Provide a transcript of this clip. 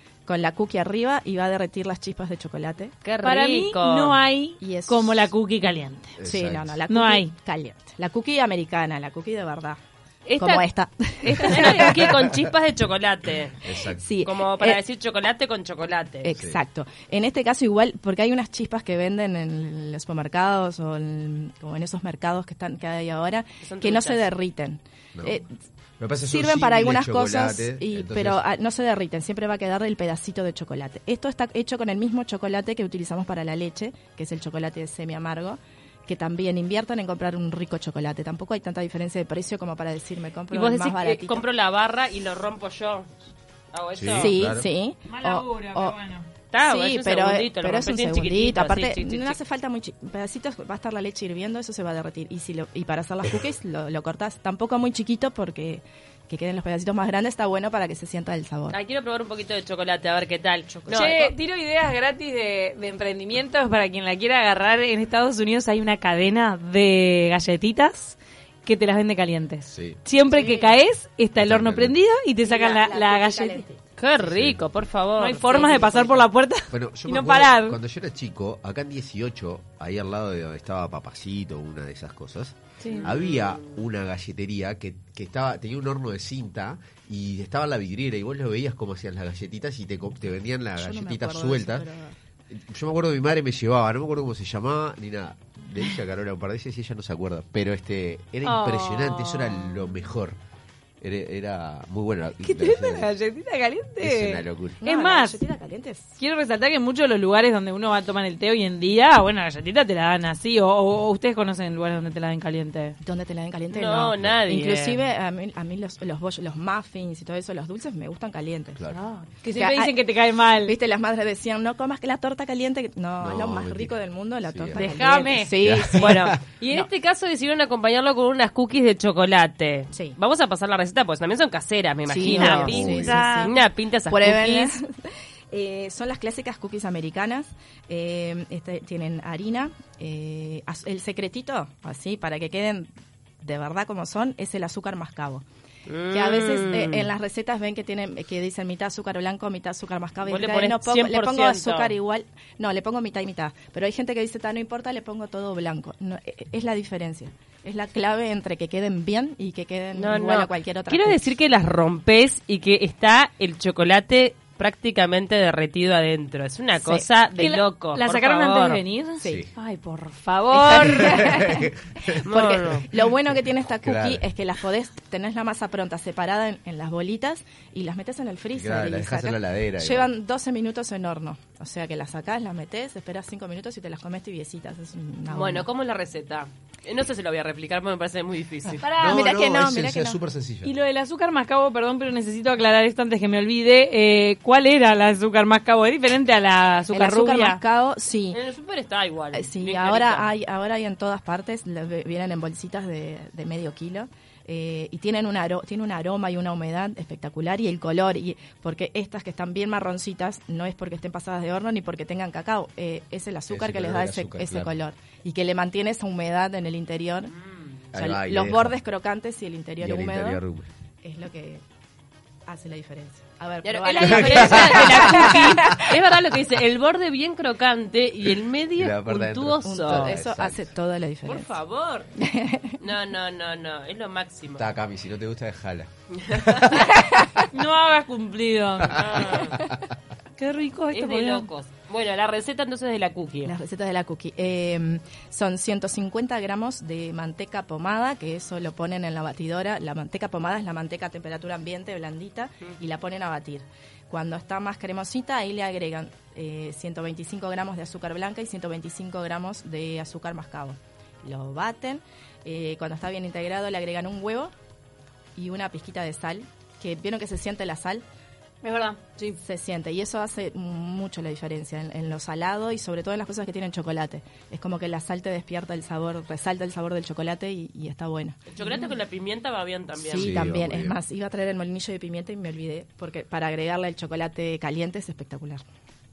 con la cookie arriba y va a derretir las chispas de chocolate. Qué rico. Para mí no hay Y es- como la cookie caliente. Sí, Exacto. no, no, la cookie No hay. caliente. La cookie americana, la cookie de verdad. Esta- Como esta. Esta es una cookie con chispas de chocolate. Exacto. Sí. Como para Eh, decir chocolate con chocolate. Exacto. En este caso igual, porque hay unas chispas que venden en los supermercados o en, como en esos mercados que están que hay ahora, Son que no truchas. se derriten. No. Eh, Lo que pasa es que son sirven para símiles algunas cosas, chocolates, y, entonces- pero ah, no se derriten, siempre va a quedar el pedacito de chocolate. Esto está hecho con el mismo chocolate que utilizamos para la leche, que es el chocolate semi amargo, que también inviertan en comprar un rico chocolate. Tampoco hay tanta diferencia de precio como para decirme compro Y vos el más decís que baratito. compro la barra y lo rompo yo. ¿Hago eso? Sí. Sí, Claro. sí. O- o- Está, sí, es un pero, segundito, lo pero es un rompes bien segundito. chiquitito, Aparte, así, chi, chi, no chi. hace falta muy chi- pedacitos. Va a estar la leche hirviendo, eso se va a derretir. Y si lo- y para hacer las cookies lo, lo cortas tampoco muy chiquito porque que queden los pedacitos más grandes está bueno para que se sienta el sabor. Ay, quiero probar un poquito de chocolate, a ver qué tal. No, che, co- tiro ideas gratis de, de emprendimientos para quien la quiera agarrar. En Estados Unidos hay una cadena de galletitas que te las vende calientes. Sí. Siempre que caes, está el Está horno caliente. prendido y te sacan la, la- la, la cookie galletita. caliente. qué rico, por favor. No hay formas de pasar por la puerta Bueno, yo y me no acuerdo, parar. Cuando yo era chico, acá en 18, ahí al lado de donde estaba Papacito, una de esas cosas, había una galletería que, que estaba tenía un horno de cinta y estaba la vidriera y vos lo veías como hacían las galletitas y te, co- te vendían las Yo no me galletitas acuerdo de eso, sueltas. pero- Yo me acuerdo que mi madre me llevaba, no me acuerdo cómo se llamaba ni nada. Le dije a Carola un par de veces y ella no se acuerda. Pero este era Oh. impresionante, eso era lo mejor. Era, era muy bueno. ¡Qué tremenda la galletita caliente! Es una locura. Es la más, galletita caliente es- Quiero resaltar que en muchos de los lugares donde uno va a tomar el té hoy en día, bueno, la galletita te la dan así, o, o- o ustedes conocen lugares donde te la dan caliente. ¿Dónde te la den caliente? No, nadie. Inclusive a mí, a mí los, los, bollos- los muffins y todo eso, los dulces me gustan calientes. Claro. Que Que siempre hay- dicen que te cae mal. Viste, las madres decían, no comas que la torta caliente. que-". No, No, es lo más mentira. rico del mundo, la Sí, torta es. caliente. Déjame. Sí, sí. Bueno, y en este caso decidieron acompañarlo con unas cookies de chocolate. Sí. Vamos a pasar la receta, pues también son caseras, me Sí, imagino. no, Una sí, pinta, sí, sí. una pinta esas Pruébenla. cookies. Eh, son las clásicas cookies americanas. Eh, este- tienen harina. eh, az- el secretito, así, para que queden de verdad como son, es el azúcar mascabo. Que a veces eh, Mm. en las recetas ven que tienen eh, que dicen mitad azúcar blanco, mitad azúcar mascabo. y Vos le dicen, "Ay, no ponés pongo- le pongo 100%. azúcar igual. No, le pongo mitad y mitad. Pero hay gente que dice, "Ta, no importa, le pongo todo blanco. No, eh, eh, es la diferencia. Es la clave entre que queden bien y que queden No, igual no. a cualquier otra. Quiero cosa. decir que las rompes y que está el chocolate prácticamente derretido adentro. Es una Sí. cosa de Que la- loco. ¿La por sacaron antes favor. de venir? Sí. Ay, por favor. Porque No, no. lo bueno que tiene esta cookie Claro. es que las podés, tenés la masa pronta separada en, en las bolitas y las metes en el freezer. Claro, y la dejás en la heladera Llevan igual. 12 minutos en horno. O sea que las sacás, las metés, esperás 5 minutos y te las comes tibiecitas. Es una Bueno, bomba. ¿cómo es la receta? Eh, No sé si lo voy a replicar porque me parece muy difícil. Pará. No, mirá que no, es mirá sencilla, que no. súper sencilla. Y lo del azúcar mascabo, perdón, pero necesito aclarar esto antes que me olvide. Eh, ¿Cuál era la azúcar mascabo? ¿Es diferente a la el azúcar, azúcar rubia? mascabo, sí. En el super está igual. Eh, Sí, bien clarita. ahora hay, ahora hay en todas partes, las ve- vienen en bolsitas de, de medio kilo eh, y tienen un, aro- tiene un aroma y una humedad espectacular y el color, y porque estas que están bien marroncitas no es porque estén pasadas de horno ni porque tengan cacao, eh, es el azúcar Ese que les color da del ese, azúcar, ese claro. color y que le mantiene esa humedad en el interior, O sea, Mm. Ahí va, y los le deja. bordes crocantes y el Y interior el húmedo interior húmedo. es lo que hace la diferencia. A ver, Claro, es probala. la diferencia de la cookie. Es verdad lo que dice, el borde bien crocante y el medio Y la parte adentro. puntuoso. Punto. Eso Exacto. hace toda la Por diferencia. favor. No, no, no, no, es lo máximo. Está, Cami, si no te gusta, déjala. No hagas cumplido. Ah, Qué rico esto. es de boludo. locos. Bueno, la receta entonces de la cookie. Las recetas de la cookie. Eh, son 150 gramos de manteca pomada, que eso lo ponen en la batidora. La manteca pomada es la manteca a temperatura ambiente, blandita, y la ponen a batir. Cuando está más cremosita, ahí le agregan eh, 125 gramos de azúcar blanca y 125 gramos de azúcar mascabo. Lo baten. eh, cuando está bien integrado, le agregan un huevo y una pizquita de sal. Que vieron que se siente la sal. Es verdad. Sí. Se siente, y eso hace mucho la diferencia en, en lo salado y sobre todo en las cosas que tienen chocolate. Es como que la sal te despierta el sabor, resalta el sabor del chocolate y, y está buena. El chocolate con la pimienta va bien también. Sí, Sí, también. va muy Es bien. más, iba a traer el molinillo de pimienta y me olvidé, porque para agregarle el chocolate caliente es espectacular.